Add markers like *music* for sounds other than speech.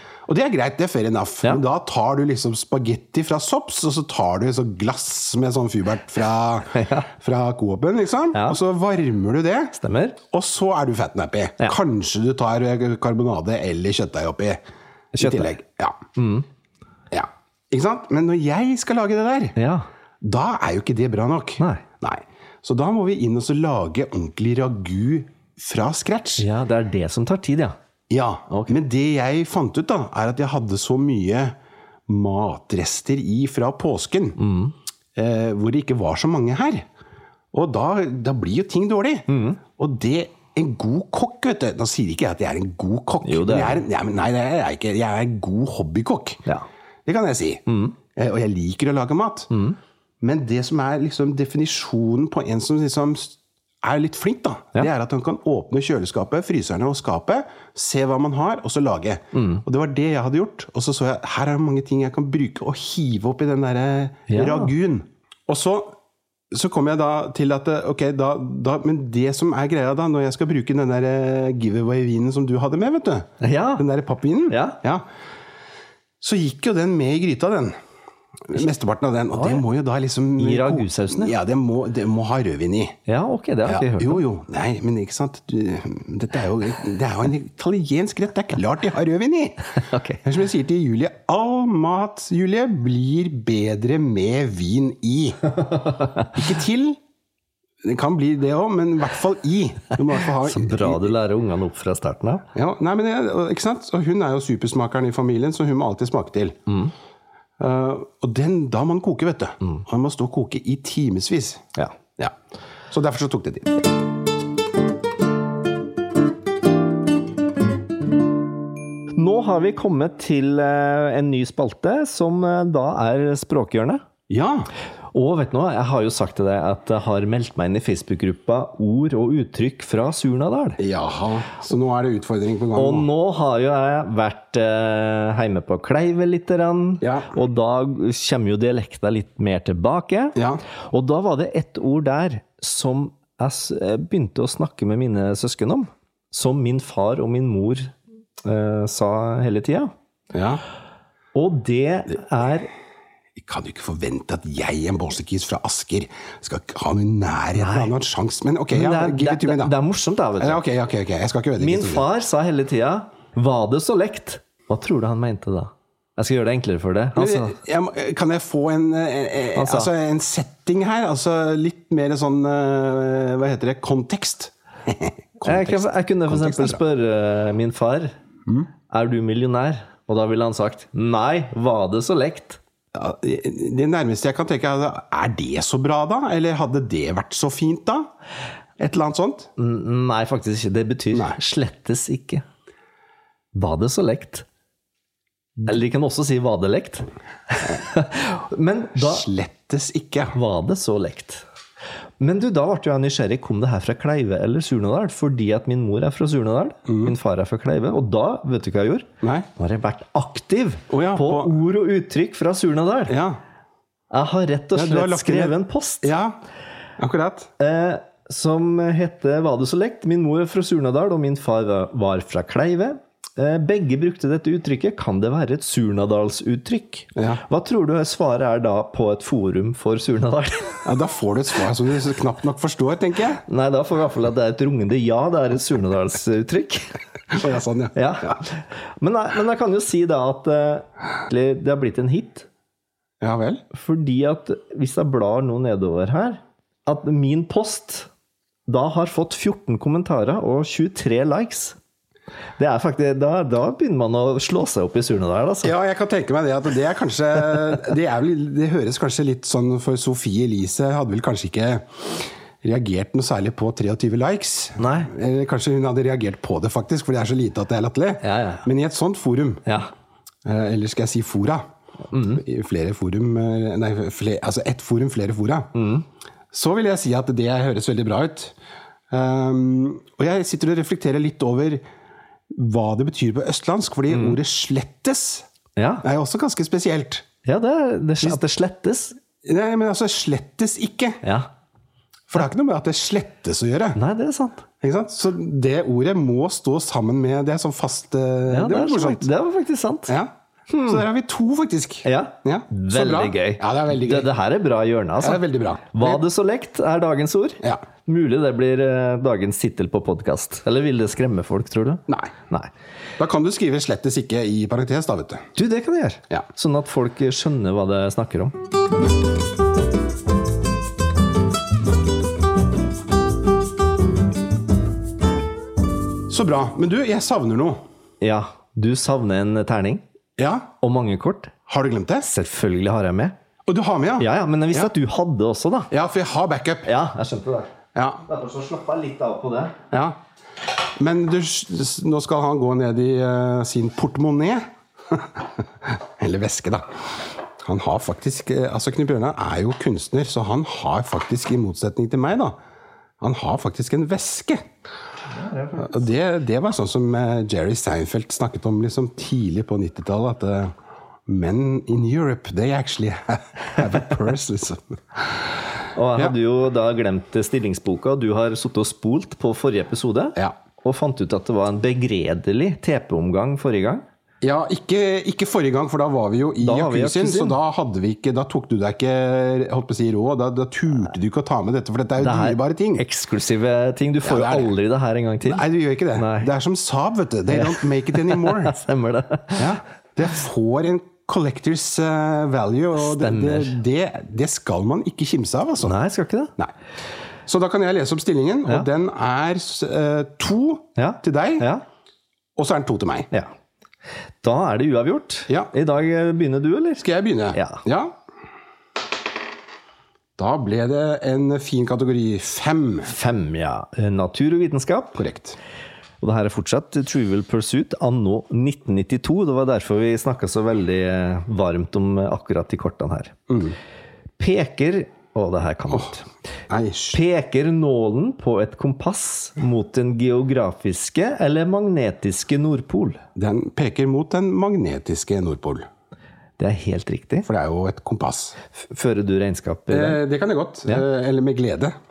Og det er greit, det er fair enough. Ja. Men da tar du liksom spagetti fra Sops, og så tar du så glass med sånn Fubert fra, *laughs* fra Coop-en, liksom. Ja. Og så varmer du det. Stemmer? Og så er du fatnappy. Ja. Kanskje du tar karbonade eller kjøttdeig oppi. i Kjøttdeig. Mm. tillegg. Ja. ja. Ikke sant? Men når jeg skal lage det der, Ja. da er jo ikke det bra nok. Nei. Så da må vi inn og så lage ordentlig ragu fra scratch. ja, det er det som tar tid, ja. Ja, men det jeg fant ut da, er at jeg hadde så mye matrester i fra påsken, Mm. eh, hvor det ikke var så mange her. Og da, da blir jo ting dårlig. Mm. Og det en god kokk, vet du Nå sier ikke jeg at jeg er en god kokk. Jo, det er men jeg er, en- ja, men nei, det er jeg ikke. Jeg er en god hobbykokk. Ja. Mm. Det kan jeg si. Eh, og jeg liker å lage mat. Men det som er liksom definisjonen på en som liksom er litt flink, da, det er at hun kan åpne kjøleskapet, fryserne og skapet, se hva man har, og så lage. Mm. Og det var det jeg hadde gjort. Og så så jeg her er det mange ting jeg kan bruke og hive opp i den derre Ja. ragun. Og så, så kom jeg da til at eh, ok, da, da, Men det som er greia da, når jeg skal bruke den der eh, giveaway-vinen som du hadde med, vet du Ja. den der pappvinen, Ah. Ja. så gikk jo den med i gryta, den. Mesteparten av den. Og det må jo da liksom I ragusausene? Ja, det må, det må ha rødvin i. Ja, ok, det har jeg ikke hørt. Jo, jo. Nei, men ikke sant. Du, dette er jo, det er jo en italiensk rett. Det er klart de har rødvin i! *laughs* Ok. Det er som jeg sier til Julie. All mat, Julie, blir bedre med vin i. Ikke til. Det kan bli det òg, men i hvert fall i. Du må i hvert fall ha *laughs* Så bra du lærer ungene opp fra starten av. ja, nei, men jeg, og- ikke sant? Og hun er jo supersmakeren i familien, så hun må alltid smake til. Mm. Eh, og den da man koker, vet du. Og man må stå og koke i timevis. Ja. Ja. Så derfor så tok det tid. Nå har vi kommet til eh, en ny spalte, som eh, da er Språkhjørnet. Ja! Og vet du noe, jeg har jo sagt til deg at jeg har meldt meg inn i Facebook-gruppa Ord og uttrykk fra Surnadal. Jaha. Så nå er det utfordring på Og gang. nå har jo jeg vært eh, hjemme på Kleive litt, grann, Ja. og da kommer jo dialekta litt mer tilbake. Ja. Og da var det ett ord der som jeg s- eh, begynte å snakke med mine søsken om, som min far og min mor eh, sa hele tida. ja. Og det er Jeg kan jo ikke forvente at jeg, en bolsekis fra Asker, skal ikke ha noen nærhet av noen sjanse. Men ok, ja, det, give er- it to me, det, da. er- det er morsomt, da, vet du. Ja, ok, ok, ok, jeg skal ikke ødelegge Min historien. far sa hele tida 'Var det så lekt?' Hva tror du han mente da? Jeg skal gjøre det enklere for deg. Han sa, jeg, må- kan jeg få en, eh, eh, Altså- altså, en setting her? Altså litt mer sånn eh, Hva heter det? Kontekst? *laughs* jeg, kan- Kontekst. jeg kunne for Kontekst er Mm. eksempel spørre min far Er du millionær? Og da ville han sagt 'Nei, var det så lekt?' Ja, Det nærmeste jeg kan tenke, er er det så bra, da? Eller hadde det vært så fint, da? Et eller annet sånt? N- Nei, faktisk ikke. Det betyr Nei. slettes ikke. Var det så lekt? Eller de kan også si 'var det lekt'? *laughs* Men da Slettes ikke. var det så lekt. Men du, da ble jo jeg nysgjerrig. Kom det her fra Kleive eller Surnadal? Fordi at min mor er fra Surnadal, Mm. min far er fra Kleive. Og da, vet du hva jeg gjorde? Nei. Nå har jeg vært aktiv Å ja, på, på- ord og uttrykk fra Surnadal. Ja. Jeg har rett og Ja, du slett har lagt inn skrevet et- en post ja. Akkurat. eh, som heter 'Var det så lekt?' Min mor er fra Surnadal, og min far var- var fra Kleive. Eh, begge brukte dette uttrykket. Kan det være et surnadalsuttrykk? Ja. Hva tror du svaret er da på et forum for Surnadal? *laughs* Ja, da får du et svar som du knapt nok forstår, tenker jeg. Nei, da får vi i hvert fall at det er et rungende ja. Det er et surnadalsuttrykk. *laughs* Å, ja, sånn, ja. Ja. Men, jeg, men jeg kan jo si da at eh, det har blitt en hit. ja vel. Fordi at hvis jeg blar nå nedover her At min post da har fått 14 kommentarer og 23 likes. Det er faktisk, da, da begynner man å slå seg opp i Surnadal, altså. Ja, jeg kan tenke meg det. At det er kanskje Det, er vel, det høres kanskje litt sånn For Sofie Elise hadde vel kanskje ikke reagert noe særlig på 23 likes. Nei. Eller kanskje hun hadde reagert på det, faktisk, for det er så lite at det er latterlig. Ja, ja. Men i et sånt forum, Ja. eh, eller skal jeg si fora Mhm. I Flere forum eh, Nei, fle- altså ett forum, flere fora. Mhm. Så vil jeg si at det høres veldig bra ut. Um, og jeg sitter og reflekterer litt over hva det betyr på østlandsk, fordi Mhm. ordet 'slettes' Ja, er jo også ganske spesielt. ja det, det, at det slettes. Nei, men altså slettes ikke. Ja. For det har ikke noe med at det slettes å gjøre. Nei, det er sant. Ikke sant? Så det ordet må stå sammen med det som fast eh, Ja, Det var er sant. morsomt. det var faktisk sant. Ja. Så der har vi to, faktisk. Ja. Ja, så bra. Veldig gøy. Ja, det er veldig gøy. Det, det her er bra hjørne, Ja, altså. det er veldig bra. Var det så lekt, er dagens ord. Ja. Mulig det blir eh, dagens tittel på podkast. Eller vil det skremme folk, tror du? Nei. Nei. Da kan du skrive 'slettes ikke' i parentes, da, vet du. Du, det kan jeg gjøre. Ja. Sånn at folk skjønner hva det snakker om. Så bra. Men du, jeg savner noe. Ja, du savner en terning. Ja? Og mange kort. Har du glemt det? Selvfølgelig har jeg med. Og du har med, ja? Ja, ja, men jeg visste at du hadde også, da. Ja, for jeg har backup. Ja, jeg skjønte det. Ja. Derfor så slappa jeg litt av på det. ja. Men du, nå skal han gå ned i eh, sin portemonné. *laughs* Eller veske, da. Han har faktisk eh, Altså, Knut Bjørnar er jo kunstner, så han har faktisk, i motsetning til meg, da Han har faktisk en veske! Og det, det var sånn som eh, Jerry Seinfeld snakket om liksom tidlig på 90-tallet. At eh, men in Europe, they actually *laughs* have a purse, liksom. Og jeg hadde jo da glemt stillingsboka, og du har sittet og spolt på forrige episode. Ja. Og fant ut at det var en begredelig TP-omgang forrige gang. Ja, ikke, ikke forrige gang, for da var vi jo i Da var vi i jacuzzien. jacuzzien. Så da, hadde vi ikke, da tok du deg ikke holdt på å si, råd. Da, da turte du ikke å ta med dette, for dette er jo Det her- dyrebare ting. Eksklusive ting. Du får jo Ja, det er det. aldri det her en gang til. Nei, du gjør ikke det. Nei. Det er som Saab, vet du. They don't make it anymore. *laughs* *laughs* Stemmer det. Ja, det får en collectors eh, value, og det, det, det, det skal man ikke kimse av, altså. Nei, skal ikke det. Nei. Så da kan jeg lese opp stillingen, og den er eh, to Ja. til deg, Ja. og så er den to til meg. ja. Da er det uavgjort. Ja. I dag eh, begynner du, eller? Skal jeg begynne? Ja. Da ble det en fin kategori. Fem. Fem, ja. Eh, Natur og vitenskap. Korrekt. Og det her er fortsatt Trivial Pursuit anno 1992. Det var derfor vi snakka så veldig eh, varmt om eh, akkurat de kortene her. Mm. Peker Å, det her kan man ikke. Nei, sj- Peker nålen på et kompass mot den geografiske eller magnetiske Nordpol? den peker mot den magnetiske Nordpol. Det er helt riktig. For det er jo et kompass. F- Fører du regnskap? i det? Eh, det kan jeg godt. Eh, eller med glede.